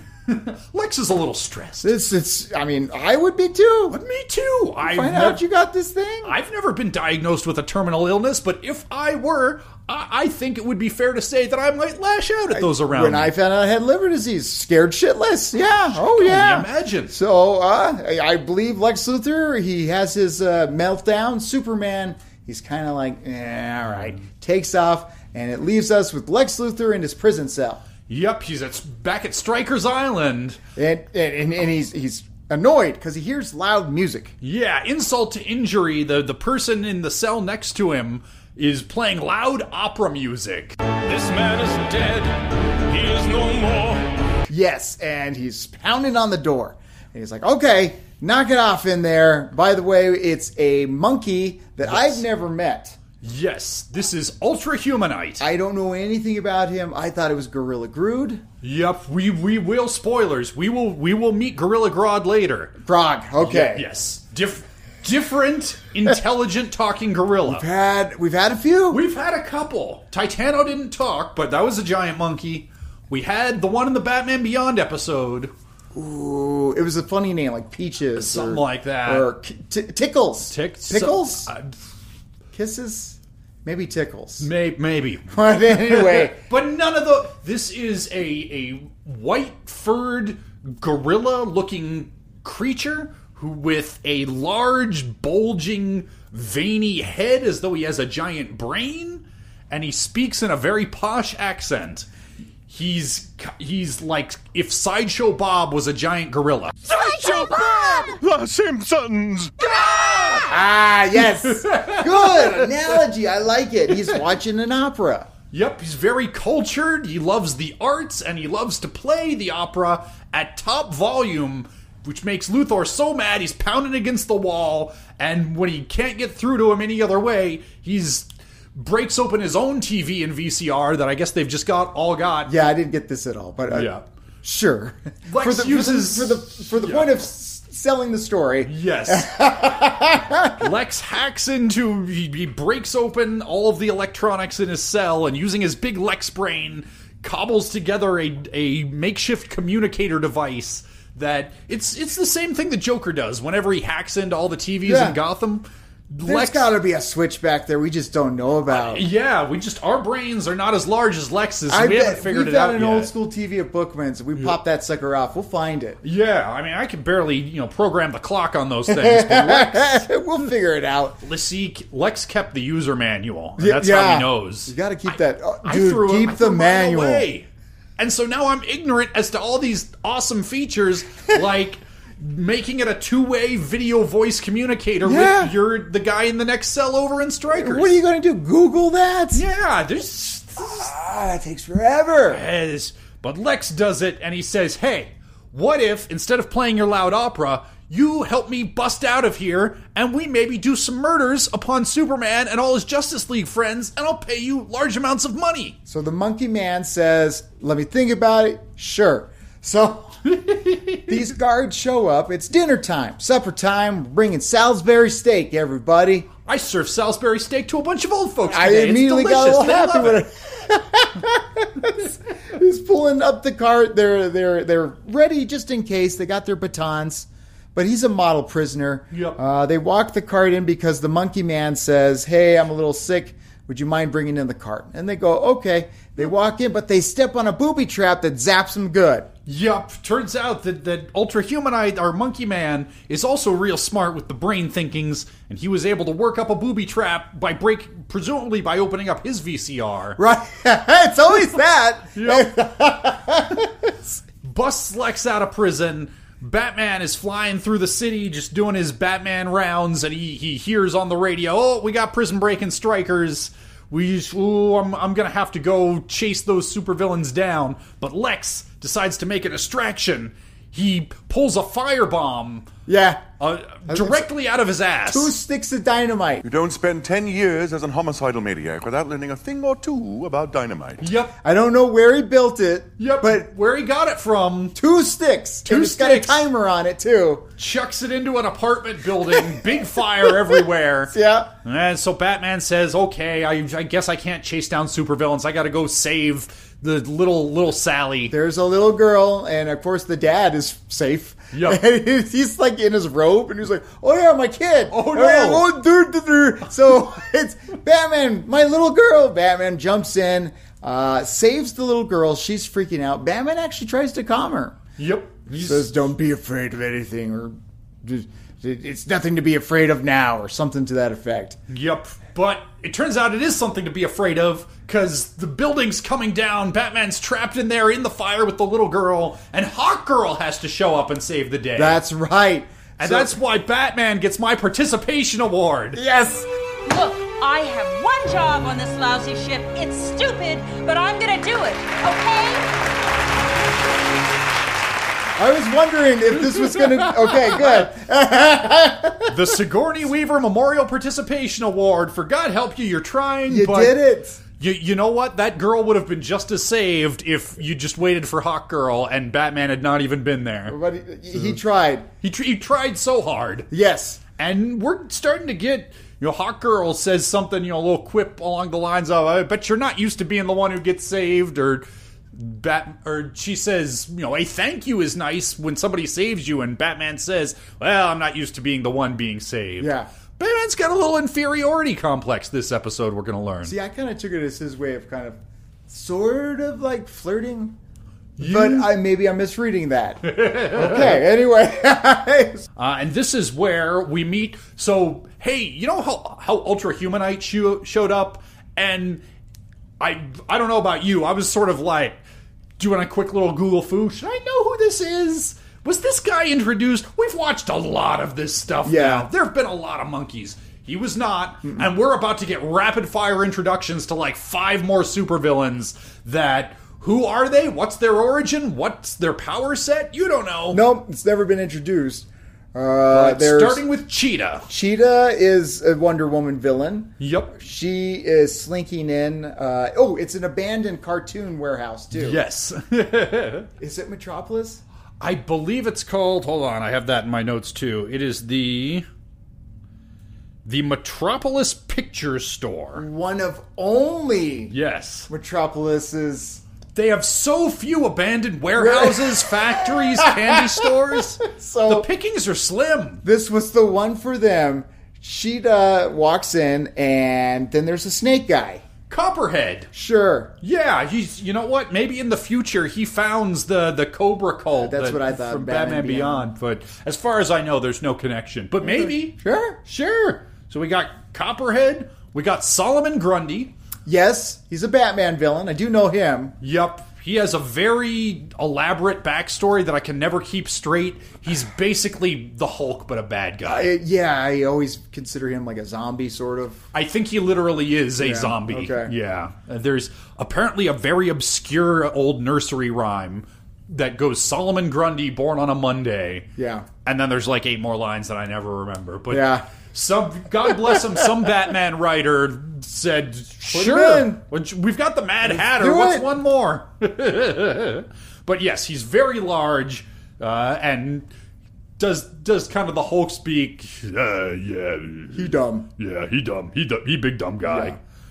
Lex is a little stressed. This, it's. I mean, I would be too. But me too. I Find out you got this thing. I've never been diagnosed with a terminal illness, but if I were, I, I think it would be fair to say that I might lash out at those around when me. I found out I had liver disease, scared shitless. Yeah. Oh Can you yeah. imagine? So uh, I- I believe Lex Luthor. He has his uh, meltdown. Superman. He's kind of like, eh, all right, takes off, and it leaves us with Lex Luthor in his prison cell, Yep, he's at, back at Strikers Island. and and, and, and he's he's annoyed because he hears loud music. Yeah, insult to injury. The the person in the cell next to him is playing loud opera music. This man is dead. He is no more. Yes, and he's pounding on the door. And he's like, okay, knock it off in there. By the way, it's a monkey that I've never met. Yes, this is Ultra Humanite. I don't know anything about him. I thought it was Gorilla Grood. Yep, we we will spoilers. We will we will meet Gorilla Grodd later. Grog, okay. Yes, Dif- different intelligent talking gorilla. We've had, we've had a few. We've had a couple. Titano didn't talk, but that was a giant monkey. We had the one in the Batman Beyond episode, Ooh, it was a funny name, like Peaches. something or, like that. Or K- T- Tickles. Tick- Pickles? so- uh, Kisses? Maybe Tickles. may- maybe. But anyway, But none of the. This is a a white furred gorilla looking creature who with a large bulging veiny head as though he has a giant brain and he speaks in a very posh accent he's he's like if sideshow bob was a giant gorilla The Simpsons. ah, yes. Good analogy. I like it. He's watching an opera. Yep, he's very cultured. He loves the arts and he loves to play the opera at top volume, which makes Luthor so mad he's pounding against the wall. And when he can't get through to him any other way, he's breaks open his own TV and VCR that I guess they've just got all got. Yeah, I didn't get this at all, but uh, Yeah. sure. Lex for the, uses- for the for the, for the Yeah. point of s- selling the story. Yes. Lex hacks into. He, he breaks open all of the electronics in his cell and using his big Lex brain, cobbles together a, a makeshift communicator device that. It's, it's the same thing the Joker does whenever he hacks into all the TVs Yeah. in Gotham. There's got to be a switch back there we just don't know about. Yeah, we just. Our brains are not as large as Lex's. I we bet haven't figured it we've got out an yet. old school TV at Bookman's. We pop that sucker off. We'll find it. Yeah, I mean, I can barely, you know, program the clock on those things, but we'll figure it out. Let's see, Lex kept the user manual. And Yeah, that's how yeah. he knows. You gotta keep that- oh, I dude, threw it- keep I the threw mine manual. away. And so now I'm ignorant as to all these awesome features, like making it a two-way video voice communicator Yeah. with your the guy in the next cell over in Strikers. What are you gonna do? Google that? yeah, there's Ah, that takes forever. as- but Lex does it, and he says, "Hey, what if instead of playing your loud opera?" You help me bust out of here, and we maybe do some murders upon Superman and all his Justice League friends, and I'll pay you large amounts of money. So the monkey man says, "Let me think about it." Sure. So these guards show up. It's dinner time, supper time. We're bringing Salisbury steak, everybody. I served Salisbury steak to a bunch of old folks. I today. It's immediately got a delicious. little They happy love it. with it. He's pulling up the cart. They're they're they're ready just in case. They got their batons, but he's a model prisoner. Yep. Uh, they walk the cart in because the monkey man says, "Hey, I'm a little sick. Would you mind bringing in the cart?" And they go, "Okay." They walk in, but they step on a booby trap that zaps them good. Yup. Turns out that that Ultra Humanite, our Monkey Man, is also real smart with the brain thinkings, and he was able to work up a booby trap by break, presumably by opening up his VCR. Right? it's always that. busts Lex out of prison. Batman is flying through the city, just doing his Batman rounds, and he, he hears on the radio, "Oh, we got prison breaking strikers. We, just- ooh, I'm I'm gonna have to go chase those supervillains down." But Lex decides to make a distraction. He pulls a firebomb Yeah. uh, directly out of his ass. Two sticks of dynamite. You don't spend 10 years as an homicidal maniac without learning a thing or two about dynamite. Yep. I don't know where he built it. Yep. But where he got it from, two sticks. Two and It's sticks. got a timer on it too. chucks it into an apartment building, big fire everywhere. Yeah. And so Batman says, "Okay, I, I guess I can't chase down supervillains. I got to go save the little little Sally." There's a little girl, and of course the dad is safe. Yep. And he's, he's like in his robe, and he's like, "Oh yeah, my kid. Oh, no. yeah, oh, dur, dur, dur." So it's Batman, my little girl. Batman jumps in, uh, saves the little girl. She's freaking out. Batman actually tries to calm her. Yep. He's- Says, "Don't be afraid of anything, or just- it- it's nothing to be afraid of now, or something to that effect." Yep. But it turns out it is something to be afraid of because the building's coming down. Batman's trapped in there in the fire with the little girl, and Hawk Girl has to show up and save the day. That's right. and So- that's why Batman gets my participation award. yes. Look, I have one job on this lousy ship. It's stupid, but I'm gonna do it, okay? I was wondering if this was gonna. Okay, good. The Sigourney Weaver Memorial Participation Award for God help you, you're trying. You but did it. You, you know what? That girl would have been just as saved if you just waited for Hawk Girl and Batman had not even been there. But he, he tried. He, tr- he tried so hard. Yes. And we're starting to get, you know, Hawk Girl says something, you know, a little quip along the lines of, I bet you're not used to being the one who gets saved, or Bat, or she says, you know, a thank you is nice when somebody saves you, and Batman says, well, I'm not used to being the one being saved. Yeah. Batman's got a little inferiority complex this episode, we're going to learn. See, I kind of took it as his way of kind of, sort of like flirting. But I maybe I'm misreading that. okay. Anyway. Uh, and this is where we meet. So, hey, you know how how Ultra Humanite sho- showed up, and I I don't know about you. I was sort of like doing a quick little Google foo. Should I know who this is? Was this guy introduced? We've watched a lot of this stuff. Yeah. now. there have been a lot of monkeys. He was not, and we're about to get rapid fire introductions to like five more supervillains. That who are they? What's their origin? What's their power set? You don't know. nope. It's never been introduced. Uh, there's Starting with Cheetah. Cheetah is a Wonder Woman villain. Yep. She is slinking in. Uh, oh, it's an abandoned cartoon warehouse too. Yes. Is it Metropolis? I believe it's called. Hold on, I have that in my notes too. It is the the Metropolis Picture Store. One of only Yes. Metropolis's They have so few abandoned warehouses, factories, candy stores. So- the pickings are slim. this was the one for them. Sheeta walks in, and then there's a snake guy. Copperhead. Sure, Yeah, he's you know what? Maybe in the future he founds the the Cobra cult. That's that- what I thought, from Batman, Batman Beyond. But as far as I know, there's no connection. But maybe. sure. Sure. So we got Copperhead. We got Solomon Grundy. Yes, he's a Batman villain. I do know him. Yep. He has a very elaborate backstory that I can never keep straight. He's basically the Hulk, but a bad guy. I- yeah, I always consider him like a zombie, sort of. I think he literally is a zombie. okay. Yeah. Uh, There's apparently a very obscure old nursery rhyme that goes Solomon Grundy, born on a Monday. Yeah. And then there's like eight more lines that I never remember. But Yeah. some God bless him, some Batman writer said, "Sure, in." which- we've got the Mad Hatter. do What's it." one more?" but yes, he's very large uh, and does does kind of the Hulk speak. Uh, yeah, He dumb. yeah, he dumb, he dumb, he big dumb guy. Yeah.